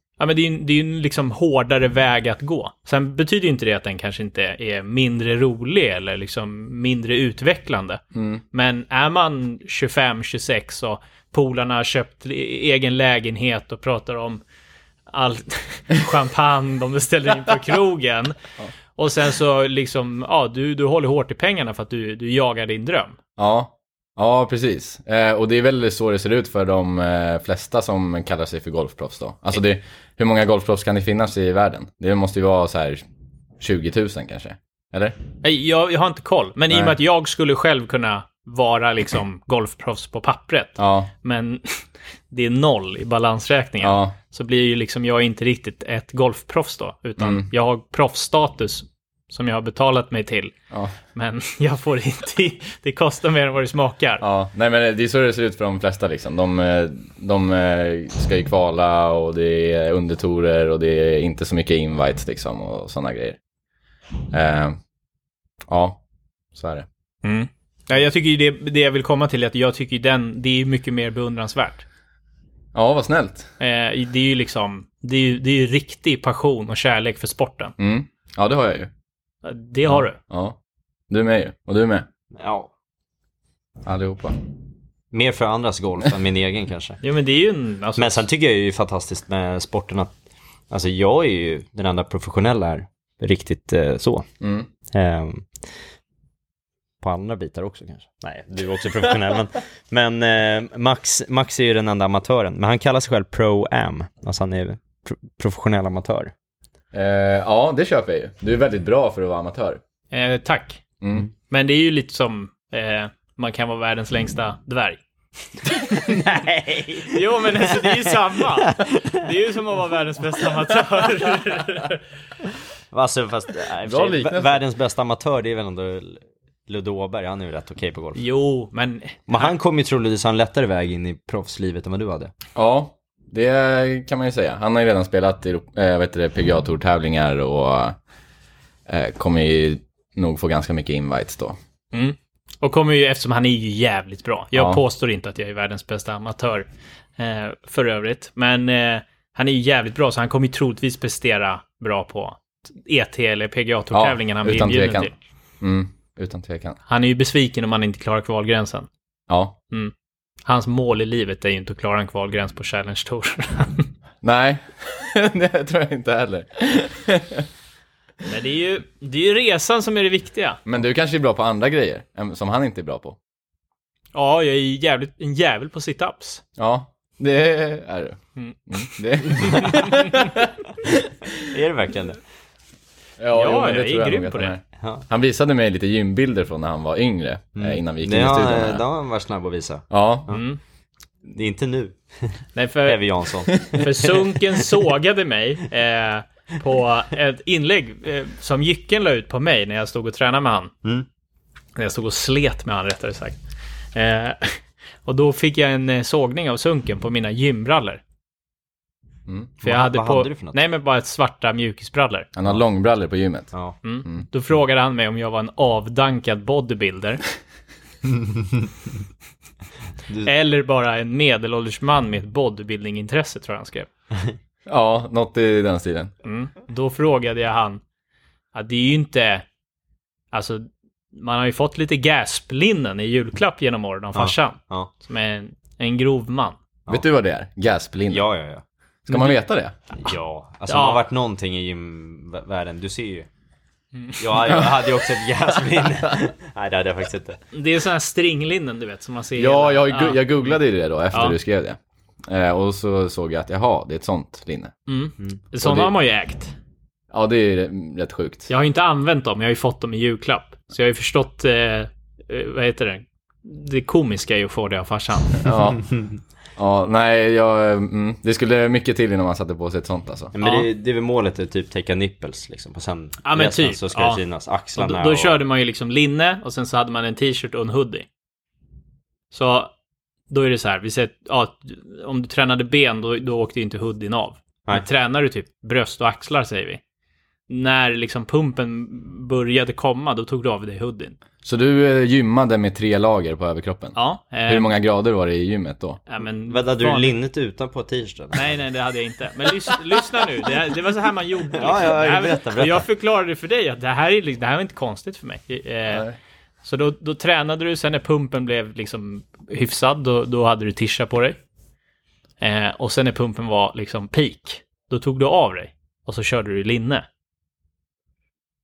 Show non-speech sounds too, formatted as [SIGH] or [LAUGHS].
ja men det är ju det är ju en liksom hårdare väg att gå. Sen betyder ju inte det att den kanske inte är mindre rolig eller liksom mindre utvecklande. Men är man 25, 26 och polarna har köpt e- egen lägenhet och pratar om all [LAUGHS] champagne de beställer in på krogen. Och sen så liksom, ja du, du håller hårt i pengarna för att du, du jagar din dröm. Ja, ja precis. Eh, och det är väl så det ser ut för de eh, flesta som kallar sig för golfproffs då. Alltså det, hur många golfproffs kan det finnas i världen? Det måste ju vara så här 20 000 kanske. Eller? Nej, Jag, jag har inte koll, men i och Nej. med att jag skulle själv kunna vara liksom golfproffs på pappret. Ja, men [LAUGHS] det är noll i balansräkningen. ja, Så blir ju liksom jag inte riktigt ett golfproffs då, utan Mm. jag har proffsstatus som jag har betalat mig till. ja, Men [LAUGHS] jag får inte, det kostar mer än vad det smakar. ja. Nej men det är så det ser ut för de flesta liksom. De, eh, de eh, ska ju kvala och det är undertorer och det är inte så mycket invites liksom och sådana grejer. Eh, ja, så är det. Mm. Ja, jag tycker ju det, det jag vill komma till är att jag tycker ju den, det är mycket mer beundransvärt. Ja, vad snällt. Eh, det är ju liksom, det är ju, det är ju riktig passion och kärlek för sporten. Mm. Ja, det har jag ju. Det har du. Ja, du är med ju. Och du är med. Ja. Allihopa. Mer för andras golf än min egen kanske. Jo men det är ju en, alltså, Men sen tycker jag ju det är fantastiskt med sporten att, alltså jag är ju den enda professionella här, riktigt eh, så. Mm. Ehm, på andra bitar också kanske. Nej, du är också professionell. [LAUGHS] men men eh, Max, Max är ju den enda amatören. Men han kallar sig själv Pro-Am. Alltså han är pro professionell amatör. Eh, ja, det köper jag ju. Du är väldigt bra för att vara amatör. eh, tack. Mm. Men det är ju lite som, eh, man kan vara världens längsta dvärg. Nej! Jo, men alltså, det är ju samma. Det är ju som att vara världens bästa amatör. Alltså fast, nej, i och för Bra sig, liknelse. vä- världens bästa amatör det är väl ändå Ludde Åberg, han är ju rätt okej på golf. Jo, men... Men han kommer ju troligtvis ha en lättare väg in i proffslivet än vad du hade. Ja, det kan man ju säga. Han har ju redan spelat i eh, vad heter det, pga tävlingar och eh, kommer ju nog få ganska mycket invites då. Mm. Och kommer ju, eftersom han är ju jävligt bra. Jag Ja. påstår inte att jag är världens bästa amatör eh, för övrigt. Men eh, han är ju jävligt bra, så han kommer ju troligtvis prestera bra på ET eller PGA-tävlingen han blir utan inbjuden tvekan. till. Mm, utan tvekan. Han är ju besviken om han inte klarar kvalgränsen. Ja. Hans mål i livet är ju inte att klara en kvalgräns på Challenge Tour. [LAUGHS] Nej, [LAUGHS] det tror jag inte heller. men det är, ju, det är ju resan som är det viktiga. Men du kanske är bra på andra grejer em, som han inte är bra på. Ja, jag är ju jävligt, en jävel på sit-ups. Ja, det är du. Mm, det... Är det verkligen det? [LAUGHS] Ja, Ja, jo, men jag är grym nog på att han det. är. Ja. Han visade mig lite gymbilder från när han var yngre, Mm. eh, innan vi gick in i Det studion. har, här. det har han varit snabb att visa. Ja, Det är inte nu, Nej, för, [LAUGHS] Evy Jansson. För Sunken sågade mig eh, på ett inlägg eh, som Jycken la ut på mig när jag stod och tränade med han. Mm. När jag stod och slet med han rättare sagt. Eh, [LAUGHS] och då fick jag en eh, sågning av Sunken på mina gymbrallor. Mm. För jag Vad- hade vad på, hade du för något? Nej men bara ett svarta mjukisbrallor. han har långbrallor på gymmet. Ja. Mm. Då frågade han mig om jag var en avdankad bodybuilder. [LAUGHS] Du- Eller bara en medelålders man med ett bodybuildingintresse tror jag han skrev. Ja, något i den stilen. Mm. Då frågade jag han. Ja, det är ju inte... Alltså, man har ju fått lite gasplinnen i julklapp genom åren av farsan. Ja. Som är en, en grov man. Ja. Vet du vad det är? Gasplinne. ja, ja, ja. Ska man veta det? Ja, alltså Ja. det har varit någonting i gymvärlden, du ser ju. Mm. [LAUGHS] Ja, jag hade ju också ett gästminne. Nej, det hade jag faktiskt inte. Det är sådana här stringlinnen du vet som man ser. Ja, jag, Ja. gu- jag googlade ju det då efter Ja. du skrev det. Eh, och så såg jag att jaha, det är ett sånt linne. Mm. Sådana Och det- har man ju ägt. Ja, det är ju rätt sjukt. Jag har ju inte använt dem, jag har ju fått dem i julklapp. Så jag har ju förstått, eh, eh, vad heter det? Det komiska i att få det av farsan. Ja. [LAUGHS] ja, nej, jag, mm, det skulle mycket till innan man satte på sig ett sånt alltså. Men Ja. det, det är väl målet, att typ täcka nipples liksom. Och sen Ja, men resten typ, så ska ja. det synas Och axlarna då, då körde man ju liksom linne och sen så hade man en t-shirt och en hoodie. Så då är det så här, vi säger, ja, om du tränade ben då, då åkte ju inte hoodien av. Nej. Men tränar du typ bröst och axlar säger vi. När liksom pumpen började komma då tog du av dig hoodien. Så du eh, gymmade med tre lager på överkroppen? Ja. eh, Hur många grader var det i gymmet då? ja, men, och... Vänta, hade du fan. linnet utanpå t-shirten? [LAUGHS] Nej, nej, det hade jag inte. Men lys lyssna nu, det, här, det var så här man gjorde. Liksom. Ja, ja, Det här- berätta, berätta. Jag förklarade för dig att det här, är, liksom- det här var inte konstigt för mig. Eh, Nej. så då, då tränade du, sen när pumpen blev liksom hyfsad, då, då hade du tisha på dig. Eh, och sen när pumpen var liksom peak, då tog du av dig. Och så körde du linne.